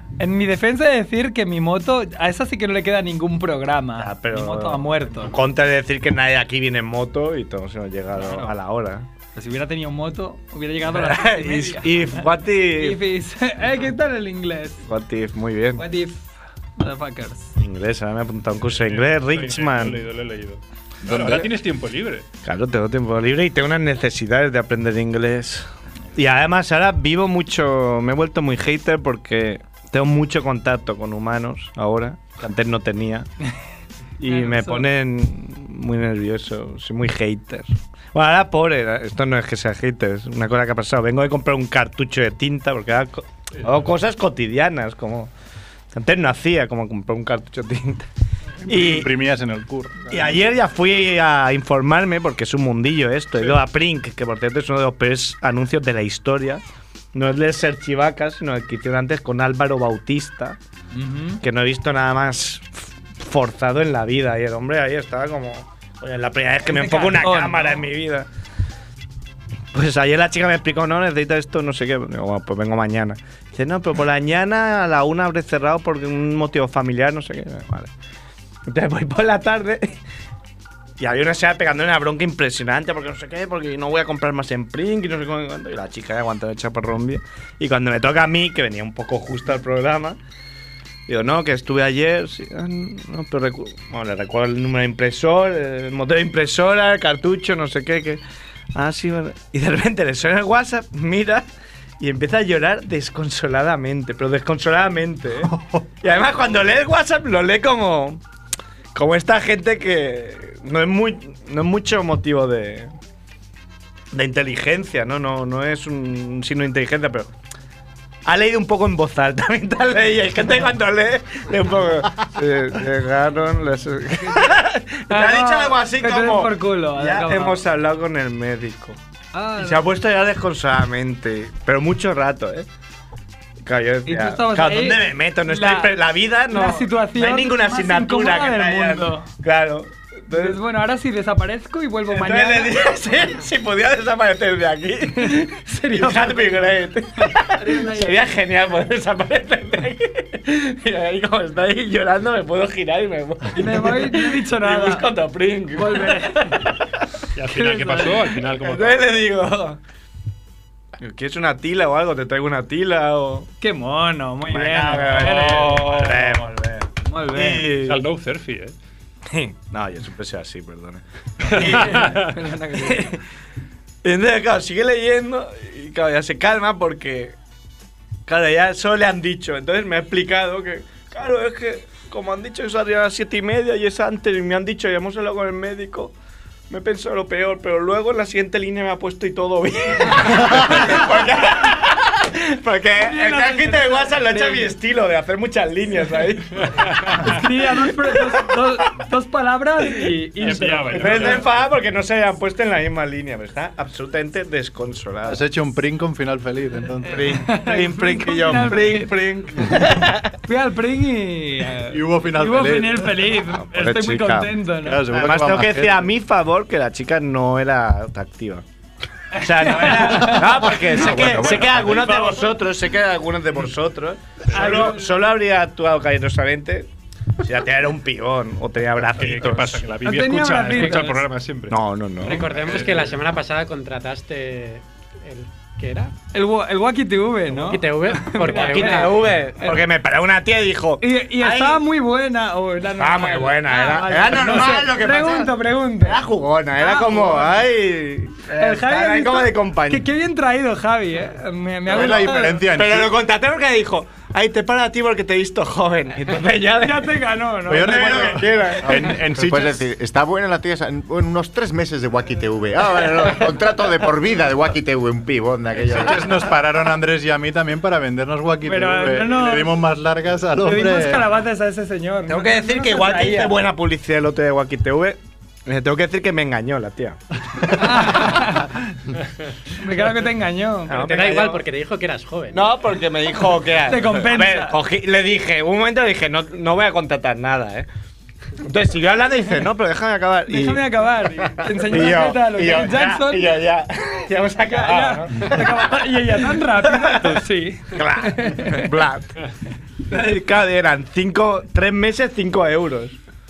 En mi defensa de decir que mi moto, a esa sí que no le queda ningún programa. Ah, pero- Mi moto ha muerto. Contra de decir que nadie aquí viene en moto y todos hemos llegado Claro. a la hora. Si hubiera tenido moto, hubiera llegado a las siete y media. if, if, what If if? is- eh, ¿Qué tal el inglés? What if, muy bien. What if, motherfuckers. Inglés, ahora me he apuntado a un curso de inglés, Lo he leído, Lo he Richman. leído, lo he leído. ¿Dónde? Ahora tienes tiempo libre. Claro, tengo tiempo libre y tengo unas necesidades de aprender inglés. Y además ahora vivo mucho, me he vuelto muy hater porque tengo mucho contacto con humanos ahora, que antes no tenía. Y Claro, me eso. ponen muy nervioso, soy muy hater. Bueno, ahora pobre, esto no es que sea hater, es una cosa que ha pasado. Vengo de comprar un cartucho de tinta porque ahora co- hago cosas cotidianas, como antes no hacía, como comprar un cartucho de tinta. Y, Imprimías en el curro. y ayer ya fui a informarme, porque es un mundillo esto. He ido a Prink, que por cierto es uno de los peores anuncios de la historia. No es de ser chivacas, sino el que hicieron antes con Álvaro Bautista, que no he visto nada más f- forzado en la vida. Y el hombre ahí estaba como. Oye, es la primera vez que me Este enfoco una cantón, cámara ¿no? en mi vida. Pues ayer la chica me explicó, no, necesita esto, no sé qué. Digo, bueno, pues vengo mañana. Dice, no, pero por la mañana a la una habré cerrado por un motivo familiar, no sé qué. Vale. Entonces voy por la tarde y había una señora pegando una bronca impresionante porque no sé qué, porque no voy a comprar más en Prink y no sé cómo y cuánto. Y la chica ya aguantando el chaparrombia. Y cuando me toca a mí, que venía un poco justo al programa, digo, no, que estuve ayer. sí, ah, no, pero recu- bueno, le recuerdo el número de impresor, el motor de impresora, el cartucho, no sé qué. que Ah, sí, vale. Y de repente le suena el WhatsApp, mira. Y empieza a llorar desconsoladamente, pero desconsoladamente. ¿eh? Y además cuando lee el WhatsApp lo lee como como esta gente que no es muy no es mucho motivo de de inteligencia no no no es un signo de inteligencia pero ha leído un poco en voz alta mientras leía. Hay gente que cuando lee, lee un poco. eh, Llegaron las. Le ha dicho algo así que te den como. por culo, ya acabado". hemos hablado con el médico. Ah, Y se ha puesto ya desconsoladamente, pero mucho rato, ¿eh? Claro, yo Y tú decía, estabas claro, ahí, ¿dónde me meto? No la- estoy pre- la vida no, la situación no hay ninguna más asignatura incómoda que del te haya- mundo. Claro. Entonces, Entonces, bueno, ahora sí desaparezco y vuelvo entonces mañana. le dije, "Sí, si podía desaparecer de aquí, sería be great. sería genial poder desaparecer de aquí. Y ahí como está ahí llorando, me puedo girar y me voy. Me voy, no he dicho nada. Y busco otro print. Volveré. Y al final, ¿qué pasó? Al final, ¿cómo Entonces le digo. ¿Quieres una tila o algo? ¿Te traigo una tila o.? Qué mono, muy bien. Volver, volver. Muy bien. Y- Saldó Cerfi, eh. No, yo siempre soy así, perdone. Perdona que- Y entonces, claro, sigue leyendo y claro, ya se calma porque. Claro, ya solo le han dicho. Entonces me ha explicado que. Claro, es que como han dicho que saldría a las siete y media y es antes, y me han dicho, ya hemos hablado con el médico. Me he pensado lo peor, pero luego en la siguiente línea me ha puesto y todo bien. porque porque el cajito de WhatsApp lo ha hecho a mi estilo, de hacer muchas líneas ahí. Escribía dos, pre- dos- dos- dos palabras y. y- Y enviaba, yo Pero creo. está enfadada porque no se habían puesto en la misma línea, pero está absolutamente desconsolada. Has hecho un print con final feliz, entonces. Prink, prink, prink, y yo, Final prink, prink. Fui al Pring y. eh, Y hubo final hubo feliz. final feliz. pobre Estoy muy chica. contento, ¿no? Claro, seguro Además va tengo más que decir gente. a mi favor que la chica no era atractiva. O sea, no, era- no, porque sé que, bueno, sé bueno, que algunos de vamos. vosotros, sé que algunos de vosotros, solo, solo habría actuado cariñosamente si la tía era un pibón o tenía Oye, bracitos. ¿Qué pasa? Que la Bibi No tenía escucha, bracitos. escucha el programa siempre. Eh, No, no, no. Recordemos que la semana pasada contrataste el ¿qué era? El, wa- el Wacky TV, eh, ¿no? ITV porque Aquí una- TV, Eh, porque me paró una tía y dijo. Y, y "Ay, estaba muy buena. o era Estaba normal. Ah, muy buena, era- vale. era normal lo que Pregunto, pasaba. pregunto. Era jugona, era Ah, como. jugona. ¡Ay! El Javi Estaba ha ahí visto- como de compañía. Que- Qué bien traído, Javi, eh. Me, me ha ¿Ves la gustado. diferencia? en Pero sí? lo contraté porque dijo. Ay, te para a ti porque te he visto joven. Entonces ya, Ya te ganó, ¿no? Pues yo te recuerdo- lo que quieras. Ah, En- en pues puedes Sitges- decir, está buena la tía esa, en, en unos tres meses de Wacky TV. Ah, bueno, no, contrato de por vida de Wacky TV, un pibón de aquello. Entonces nos pararon a Andrés y a mí también para vendernos Wacky Pero, eh, TV. no, no. Le dimos más largas al Le hombre. dimos calabazas a ese señor. Tengo No- que no decir nos que igual que atraía. hice buena publicidad el otro de Wacky TV, eh, tengo que decir que me engañó la tía. Me creo que te engañó. Ah, te me da igual cayó. porque te dijo que eras joven. No, porque me dijo que. Te compensa. A ver, cogí- le dije, un momento le dije, no, no voy a contratar nada, ¿eh? Entonces siguió hablando y dice, no, pero déjame acabar. Y- Déjame acabar. y Te enseñó y la yo, teta a lo y yo, Janet ya, Jackson. y yo, ya. Ya hemos Ah. acabado. ¿no? Ya, te acabó- Y ella tan rápido. Pues sí. Claro, Blat. Claro, eran cinco, tres meses, cinco euros.